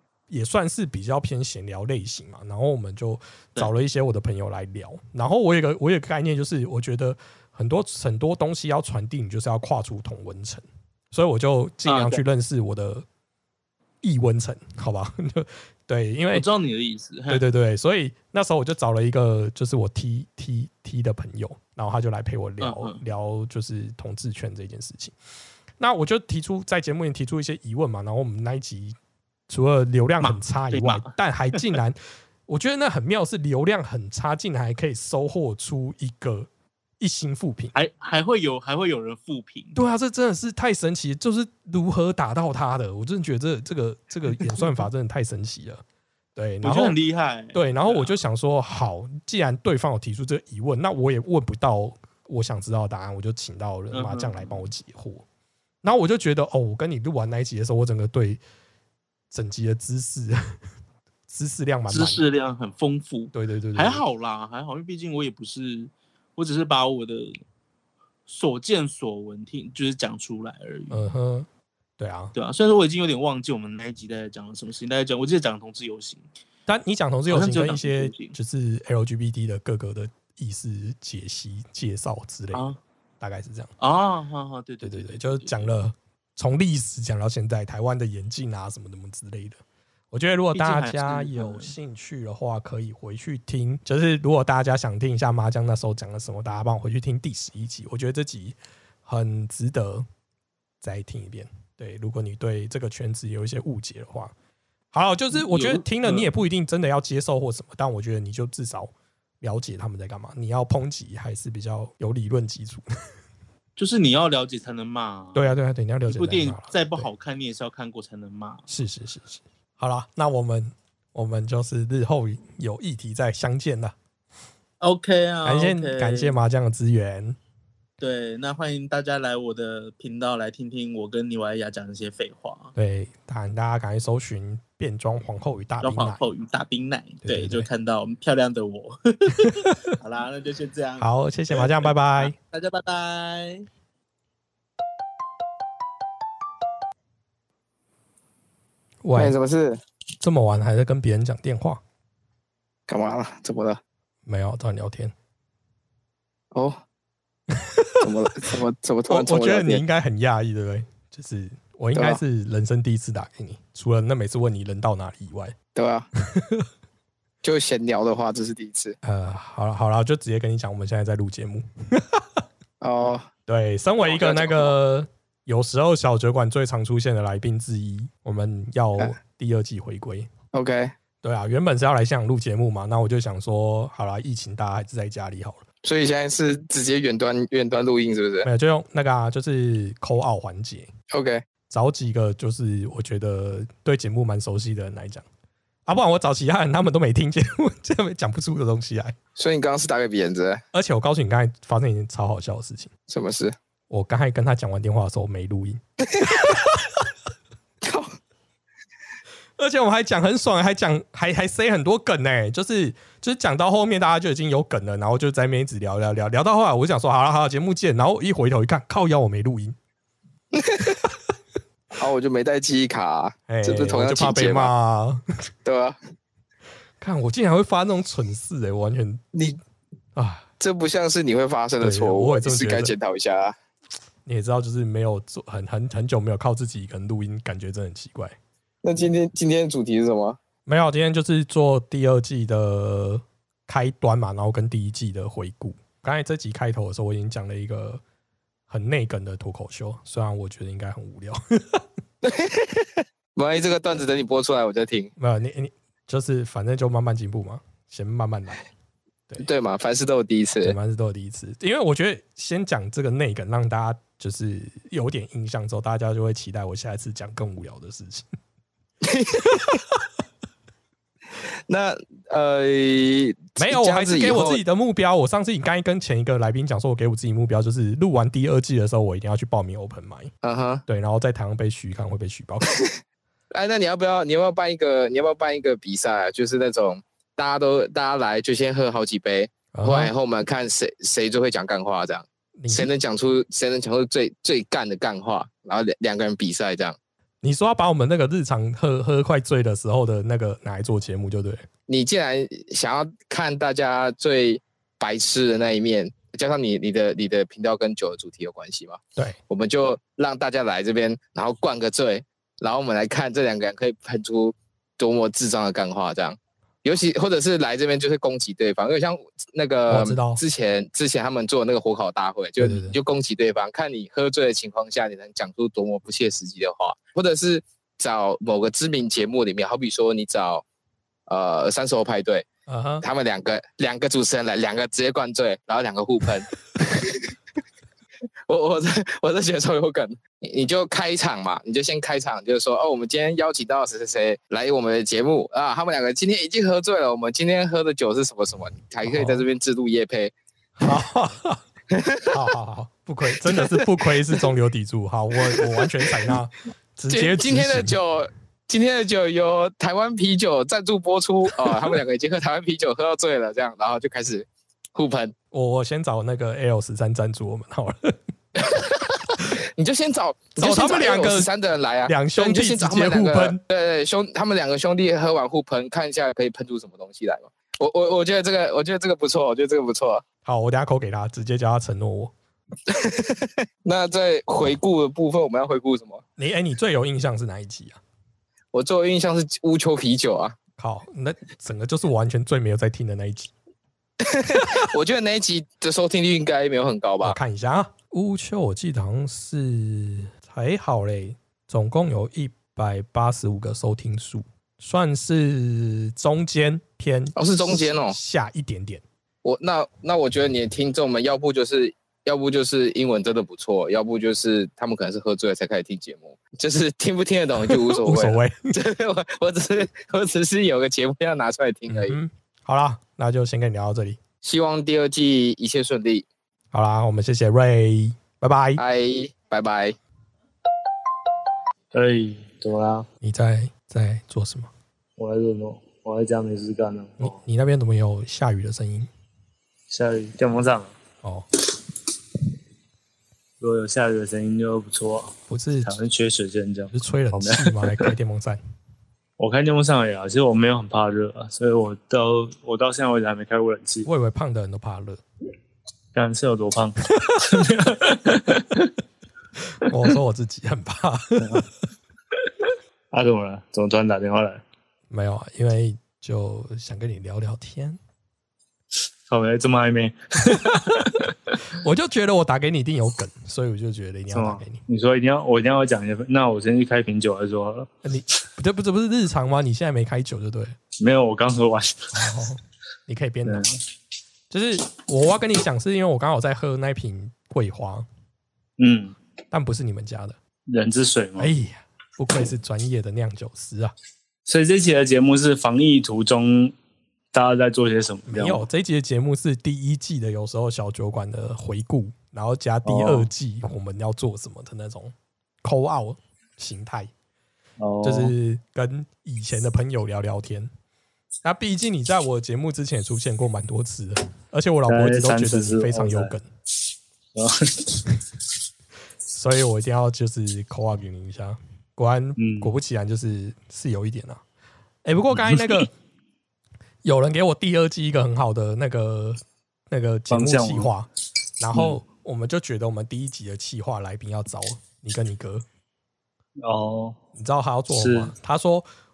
也算是比较偏闲聊类型嘛，然后我们就找了一些我的朋友来聊，然后我有个我有个概念，就是我觉得很多很多东西要传递，你就是要跨出同温层，所以我就尽量啊去认识我的异温层，好吧？ 就对，因我为知道你的意思。对对对，所以那时候我就找了一个就是我 T T T 的朋友，然后他就来陪我聊、嗯嗯聊就是同志圈这件事情。那我就提出在节目里提出一些疑问嘛，然后我们那一集除了流量很差以被外骂， 但还竟然我觉得那很妙是流量很差，竟然还可以收获出一个一星复评。还还会有还会有人复评，对啊，这真的是太神奇，就是如何打到他的，我真的觉得这这个这个演算法真的太神奇了。对，我然觉得后很厉害。对，然后我啊就想说，好，既然对方有提出这个疑问，那我也问不到我想知道的答案，我就请到了嗯哼麻将来帮我解惑。然后我就觉得，哦，我跟你录完那一集的时候，我整个对整集的知识 知识量满满知的，识量很丰富，对对对对，还对，好啦，还好，因为毕竟我也不是，我只是把我的所见所闻听就是讲出来而已。嗯哼，对啊。对啊，虽然说我已经有点忘记我们那一集大概讲了什么事情，大概讲我记得讲同志游行，但你讲同志友好像情只有跟一讲同志些友情就是 LGBT 的各个的意识解析、介绍之类的啊，大概是这样。啊，好好，对对哦对对对，就是讲了从历史讲到现在台湾的演进啊什么什么之类的。我觉得如果大家有兴趣的话，可以回去听。就是如果大家想听一下麻将那时候讲了什么，大家帮我回去听第十一集。我觉得这集很值得再听一遍。对，如果你对这个圈子有一些误解的话，好，就是我觉得有听了嗯你也不一定真的要接受或什么，但我觉得你就至少了解他们在干嘛。你要抨击还是比较有理论基础。 就是你要了解才能骂啊，对啊，对啊，对，你要了一解部在电影干嘛啦再不对好看，你也是要看过才能骂。是是是是，好啦，那我们我们就是日后有议题再相见了。 OK 啊，感谢 OK 感谢麻将的支援，对，那欢迎大家来我的频道来听听我跟尼瓦亚讲一些废话。对，大大家赶快搜寻“变装皇后与大叫兵皇奶后与大冰奶，对对对，就对看到漂亮的我。 好啦，那就先这”。样，好，谢谢麻将，拜拜。大家拜拜。没喂什，么事，这么晚还在跟别人讲电话？干嘛了？怎么了？没有，找你聊天。哦，怎 么了？怎么怎么突我然冲我觉得聊你天应该很讶异，对不对？就是我应对该啊是人生第一次打给你，除了那每次问你人到哪里以外，对吧、就闲聊的话，这是第一次呃，好了好了，就直接跟你讲，我们现在在录节目。哦。对，身为一个那那我个有时候小酒馆最常出现的来宾之一，我们 要嗯第二季回归。 OK，对啊，原本是要来香港录节目嘛，那我就想说，好啦，疫情大家还是在家里好了，所以现在是直接远端远端录音，是不是没有就用那个啊，就是扣奥环节， ？OK，找几个就是我觉得对节目蛮熟悉的人来讲，啊，不然我找其他人，他们都没听节目， 这样讲不出的东西来。所以你刚刚是打给别人的，而且我告诉你，刚才发生一件超好笑的事情，什么事？我刚才跟他讲完电话的时候没录音， 靠，而且我们还讲很爽，还讲还还塞很多梗呢、就是就是讲到后面大家就已经有梗了，然后就在那边一直聊聊聊聊到后来，我就想说好了好了，节目见，然后一回头一看，靠腰我没录音，然啊后我就没带记忆卡啊、哎、这不是同我样就怕情被节骂、吗？啊。对吧、看我竟然会发那种蠢事哎、我完全你啊，这不像是你会发生的对错我误，也你这么是觉得该检讨一下啊、你也知道，就是没有做很很很久没有靠自己一个人录音，感觉真的很奇怪。那今天今天的主题是什么？没有，今天就是做第二季的开端嘛，然后跟第一季的回顾。刚才这集开头的时候，我已经讲了一个很内梗的脱口秀，虽然我觉得应该很无聊。 万一这个段子等你播出来我再听，没有，你你就是反正就慢慢进步嘛，先慢慢来，对嘛？凡事都有第一次怎，么是都有第一次。因为我觉得先讲这个内梗，让大家就是有点印象之后，大家就会期待我下一次讲更无聊的事情。那呃，没有，我这样还子是以给我后自己的目标。我上次应该跟前一个来宾讲说，我给我自己目标就是录完第二季的时候，我一定要去报名 Open m i 嗯哼，对，然后在台上被许看会被许爆。 哎，那你要不要？你要不要办一个？你要不要办一个比赛、啊？就是那种大家都大家来就先喝好几杯，后来啊后我们看谁谁最会讲干话，这样你谁能讲出谁能讲出最最干的干话，然后两两个人比赛这样。你说要把我们那个日常喝喝快醉的时候的那个拿来做节目，就对了。你既然想要看大家最白痴的那一面，加上你你的你的频道跟酒的主题有关系吗？对，我们就让大家来这边，然后灌个醉，然后我们来看这两个人可以喷出多么智障的干话，这样。尤其或者是来这边就是攻击对方，因为像那个我知道之前之前他们做的那个火烤大会，就对对对你就攻击对方，看你喝醉的情况下你能讲出多么不切实际的话，或者是找某个知名节目里面，好比说你找呃三十后派对，啊哈，他们两个两个主持人来，两个直接灌醉，然后两个互喷。 我我这我这觉得超有梗，你你就开场嘛，你就先开场，就是说哦，我们今天邀请到谁谁谁来我们的节目啊，他们两个今天已经喝醉了，我们今天喝的酒是什么什么，你还可哦以在这边制度夜配。好，好好好，不亏，真的是不亏是中流砥柱。好，我我完全采纳，直接今今天的执行酒，今天的酒由台湾啤酒赞助播 出哦，他们两个已经喝台湾啤酒喝到醉了，这样，然后就开始 互喷。我我先找那个 L 十三赞助我们好了，你就先找你就找先他们两个三的人来啊，两兄对你弟就先找他们直接两互个喷对对兄他们两个兄弟喝完互喷，看一下可以喷出什么东西来嘛。我我我觉得这个我觉得这个不错，我觉得这个不错。好，我等下扣给他，直接叫他承诺我。那在回顾的部分，我们要回顾什么？你哎、你最有印象是哪一集啊？我最有印象是乌丘啤酒啊，靠，那整个就是我完全最没有在听的那一集。 我觉得那一集的收听率应该没有很高我吧？看一下啊，乌丘我记得好像是还好嘞，总共有一百八十五个收听数，算是中间偏哦，是中间哦。下一点点。我那那我觉得你的听众们，要不就是要不就是英文真的不错，要不就是他们可能是喝醉了才开始听节目，就是 听不听得懂就无所无谓所了。谓， 对我我只是我只是有个节目要拿出来听而已。嗯哼，好啦，那就先跟你聊到这里。希望第二季一切顺利。好啦，我们谢谢 Ray，拜拜。嗨，拜拜。哎，怎么啦？你在在做什么？我在这弄，我在家没事干呢。你哦，你那边怎么有下雨的声音？下雨电风扇，啊哦，如果有下雨的声音就不错、啊。不是台湾缺水现象不，是吹冷气吗？还开电风扇？ 我开电风扇而已啊。其实我没有很怕热啊，所以我到我到现在为止还没开过冷气。我以为胖的人都怕热。看是有多胖？ 我说我自己很怕， 啊，怎么了？怎么突然打电话来？没有啊，因为就想跟你聊聊天。靠北，这么暧昧？我就觉得我打给你一定有梗，所以我就觉得一定什要打么给你。？你说一定要我一定要讲一下？那我先去开瓶酒再说好了。呃你 这不这不是日常吗？你现在没开酒就对了。没有，我刚喝完。 哦，你可以边拿嗯。就是我要跟你讲，是因为我刚好在喝那瓶桂花，嗯，但不是你们家的。人之水嘛。哎呀，不愧是专业的酿酒师啊！所以这期的节目是防疫途中大家在做些什么？没有，这一集的节目是第一季的，有时候小酒馆的回顾，然后加第二季我们要做什么的那种 call out 形态，哦，就是跟以前的朋友聊聊天。那毕竟你在我节目之前也出现过蛮多次的，而且我老婆一直都觉得你非常有梗，然后所以我一定要就是 call out 给你一下。果然，嗯果不其然，就是是有一点啊。哎、不过刚才那个有人给我第二季一个很好的那个那个节目 方向企吗划，然后我们就觉得我们第一集的企划来宾要找你跟你哥，哦，你知道他要做什么吗？他说